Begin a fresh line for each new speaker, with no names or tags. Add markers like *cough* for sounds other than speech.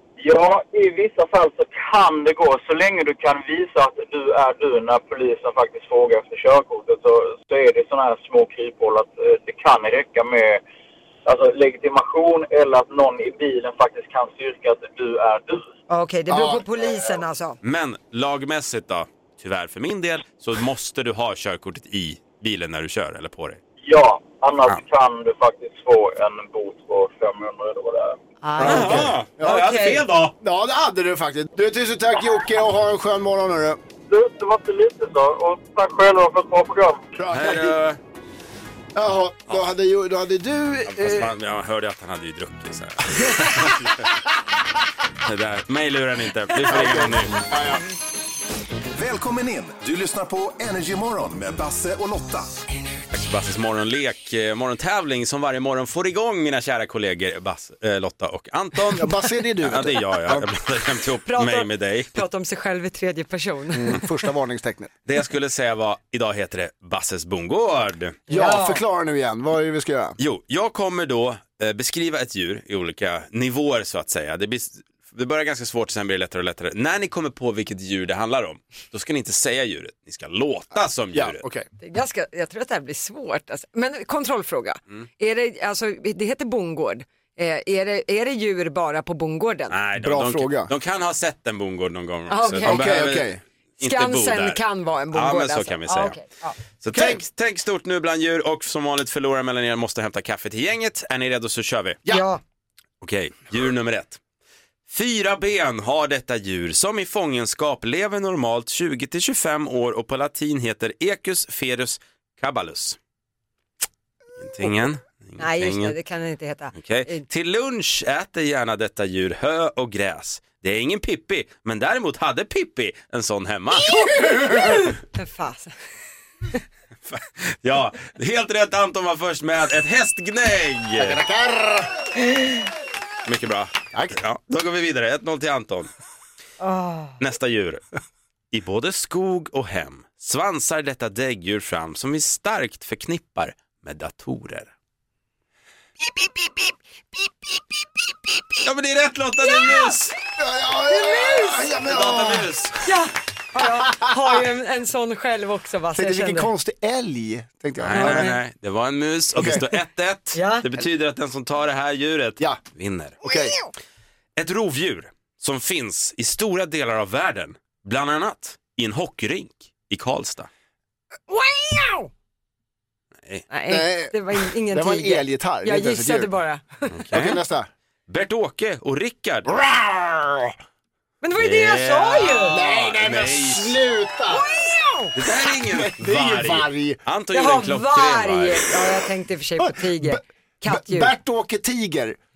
Ja, i vissa fall så kan det gå. Så länge du kan visa att du är du när polisen faktiskt frågar efter körkortet så, så är det sådana här små kryphål att eh, det kan räcka med alltså, legitimation eller att någon i bilen faktiskt kan styrka att du är du.
Ja, Okej, det beror
Ja.
på polisen alltså.
Men lagmässigt då, tyvärr för min del, så måste du ha körkortet i bilen när du kör eller på dig.
Ja, annars kan du faktiskt få en bot på 500 eller vad det är.
Ah.
Ja, jag hade
okej.
fel då.
Ja det hade du faktiskt. Du tusen tack Jocke och ha en skön morgon hörru.
Du, det var inte lite så. Och tack själva för ett bra program.
Här, eh,
Jaha, då hade, ju- då hade du...
fast
Eh,
man, jag hörde att han hade ju druckit *laughs* så här. det där, mig lurar ni inte. Vi får ringa honom nu.
Välkommen in! Du lyssnar på Energymorgon med Basse och Lotta.
Dags för Basses morgonlek, eh, morgontävling som varje morgon får igång mina kära kollegor Bass, eh, Lotta och Anton.
Ja, Basse, det är du, vet
*laughs* Ja, det är
du.
jag. Ja. Jag blandar jämt ihop mig med dig.
prata om sig själv i tredje person.
Första varningstecknet.
Det jag skulle säga var, idag heter det Basses bondgård.
Ja, förklara nu igen. Vad är det vi ska göra?
Jo, jag kommer då eh, beskriva ett djur i olika nivåer så att säga. Det, blir, det börjar ganska svårt, sen blir det lättare och lättare. När ni kommer på vilket djur det handlar om, då ska ni inte säga djuret, ni ska låta som
Ah, Ja,
djuret.
okej.
Det är ganska, jag tror att det här blir svårt. Alltså. Men kontrollfråga.
Mm.
Är det, alltså, det heter bondgård. Eh, är, det, är det djur bara på bondgården?
Nej,
Bra
de,
fråga.
De kan ha sett en bondgård någon gång
Ah,
också.
okej.
De
Okej,
behöver
okej.
inte bo
Skansen
där.
kan vara en bondgård.
Ja, men så
alltså.
kan vi säga.
Ah, okej. Ja.
Så tänk, tänk stort nu bland djur och som vanligt förloraren mellan er måste hämta kaffe till gänget. Är ni redo så kör vi.
Ja.
Okej, djur nummer ett. Fyra ben har detta djur som i fångenskap lever normalt 20-25 år och på latin heter Ecus ferus caballus. Intingen.
Nej, just det, det kan det inte heta. Eh,
Okej. Till lunch äter gärna detta djur hö och gräs. Det är ingen Pippi, men däremot hade Pippi en sån hemma.
Men fasen.
Ja, helt rätt Anton var först med ett hästgnägg. Mycket bra. Ja, då går vi vidare, 1-0 till Anton. Nästa djur. I både skog och hem svansar detta däggdjur fram som vi starkt förknippar med datorer. Ja men det är rätt Lotta, det är mus! Det är datamus!
Ja, ja, jag har ju en, en sån själv också. Va? Så
Tänkte
jag
vilken
kände.
konstig älg, tänkte jag.
Nej, nej, nej, det var en mus och det står 1-1.
Ja.
Det betyder att den som tar det här djuret
Ja.
vinner.
Okej.
Ett rovdjur som finns i stora delar av världen, bland annat i en hockeyrink i Karlstad.
Wow!
Nej.
Nej, det var in, ingen
Det var en
tiger.
elgitarr. det är
Jag
inte ens ett djur.
gissade bara.
Okej, nästa.
Bert-Åke och Rickard.
Men det var ju det jag sa ju!
Nej, nej, men
Sluta!
Det där är ingen varg.
Det är ju varg.
Anton
Jag
gjorde en
har
klockren
varg!
varg.
Ja, jag tänkte i och för sig på tiger. Kattdjur.
Bert-Åke Tiger.